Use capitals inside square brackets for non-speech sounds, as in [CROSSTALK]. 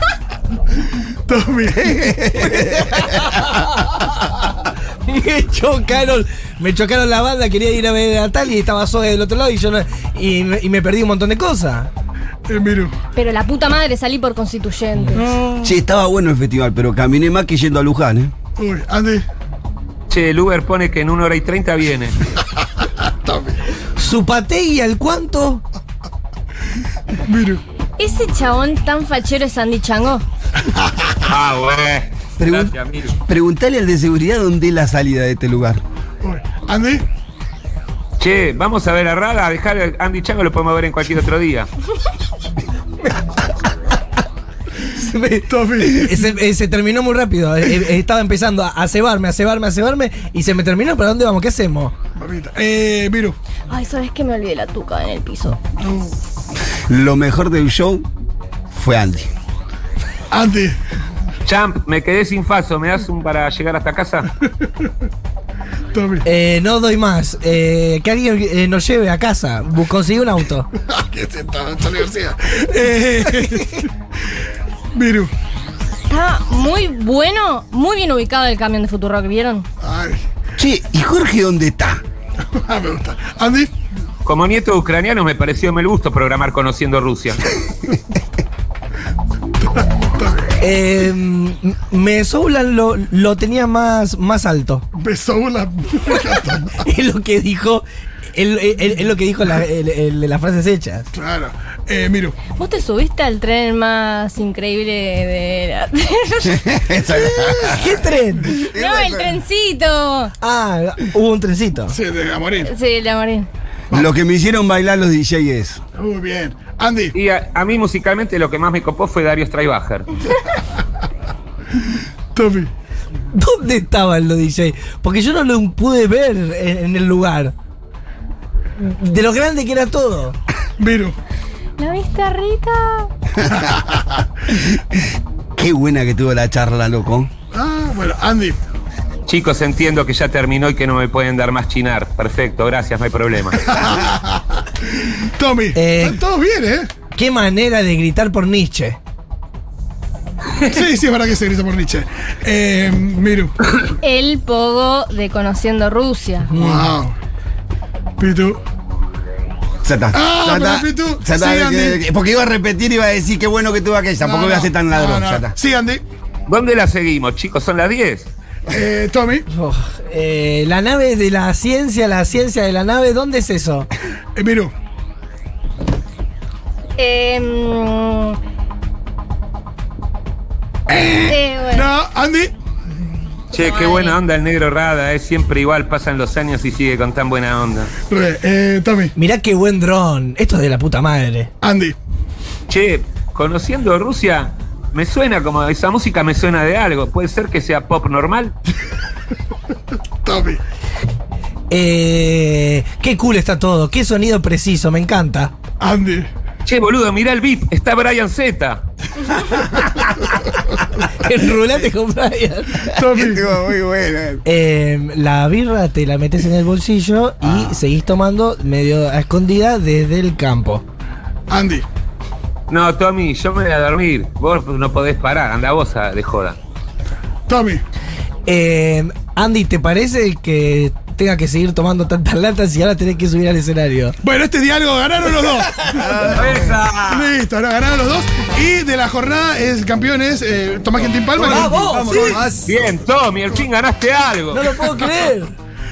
Tommy. Eh, Me chocaron, me chocaron la banda, quería ir a ver a tal y estaba Zoe del otro lado y yo no- y, me- y me perdí un montón de cosas. Eh, Miru. Pero la puta madre salí por constituyente. Che, estaba bueno el festival, pero caminé más que yendo a Luján, ¿eh? Uy, Andy. Che, el Uber pone que en una hora y treinta viene. Su y al cuánto. Miru. Ese chabón tan fachero es Andy Chango. Ah, güey. Pregun- Gracias, amigo. Preguntale al de seguridad dónde es la salida de este lugar. Uy. Andy, Che, vamos a ver a Rada, dejar a Andy Chango lo podemos ver en cualquier otro día. Tofi. Eh, Se, eh, se terminó muy rápido. Eh, eh, Estaba empezando a, a cebarme, a cebarme, a cebarme. Y se me terminó. ¿Para dónde vamos? ¿Qué hacemos? Mamita. Eh, Miru. Ay, ¿sabes que Me olvidé la tuca en el piso. Lo mejor del show fue Andy. Andy. Champ, me quedé sin faso, ¿me das un para llegar hasta casa? Tofi. Eh, no doy más. Eh, que alguien eh, nos lleve a casa. Bu- Conseguí un auto. [LAUGHS] ¿Qué es esta, Antonio García? Eh, [LAUGHS] Miru. Está muy bueno, muy bien ubicado el camión de Futurock, ¿vieron? Ay, [LAUGHS] Ah, Che, ¿y Jorge dónde está? [LAUGHS] me gusta. Andy. Como nieto de ucraniano me pareció me gusto programar conociendo Rusia. Eh, m- me Soulan lo, lo tenía más, más alto. [LAUGHS] Besó la. [LAUGHS] Es lo que dijo. el- el- el- Es lo que dijo la- el- el de las frases hechas. claro. Eh, Miru. Vos te subiste al tren más increíble de la... [LAUGHS] ¿Qué tren? no, el trencito. Ah, hubo un trencito. Sí, de Gamorín. Sí, la morí. Lo que me hicieron bailar los DJs. Muy bien. Andy. Y a, a mí musicalmente lo que más me copó fue Dario Straibacher. Tofi. ¿Dónde estaban los DJ? Porque yo no lo pude ver en, en el lugar. De lo grande que era todo. Miru. ¿La viste, Rita? Qué buena que tuvo la charla, loco. Ah, bueno, Andy. Chicos, entiendo que ya terminó y que no me pueden dar más chinar. Perfecto, gracias, no hay problema. Tommy. Eh. Están todos bien, [LAUGHS] ¿eh? Qué manera de gritar por Nietzsche. Sí, sí, es verdad que se grita por Nietzsche. Eh, Miru. El pogo de Conociendo Rusia. Wow. Pitu. Ya está. Ah, ya está, pero Pitu, ya está, sí, Andy. eh, porque iba a repetir y iba a decir qué bueno que tuvo aquella. Tampoco No, voy a no. ser tan ladrón. No, no. Ya está. Sí, Andy. ¿Dónde la seguimos, chicos? ¿Son las 10? Eh, Tommy. Oh, eh, la nave de la ciencia, la ciencia de la nave, ¿dónde es eso? Eh, Miru. Eh, mm. Eh, bueno. No, Andy. Che, qué buena onda el negro Rada, es siempre igual, pasan los años y sigue con tan buena onda. Re, eh, Tommy. Mirá qué buen dron. Esto es de la puta madre. Andy. Che, conociendo Rusia, me suena como, esa música me suena de algo, puede ser que sea pop normal. Tommy. Eh, qué cool está todo. Qué sonido preciso. Me encanta. Andy. Che, boludo, mirá el beat, está Brian Z. Enrulate con Brian. Tommy. [LAUGHS] Estuvo muy buena. Eh, la birra te la metes en el bolsillo y seguís tomando medio a escondida desde el campo. Andy. No, Tommy, yo me voy a dormir, vos no podés parar, anda vos a- de joda. Tommy. Eh, Andy, ¿te parece que tenga que seguir tomando tantas latas y ahora tenés que subir al escenario? Bueno, este diálogo ganaron los [LAUGHS] dos. Listo, ahora ganaron los dos. Y de la jornada es campeón es eh, Tomás Quintín Palma. ¡Bravo! Vamos, ¡Sí! Tomás, Bien, Tommy, al fin ganaste algo. No lo puedo creer.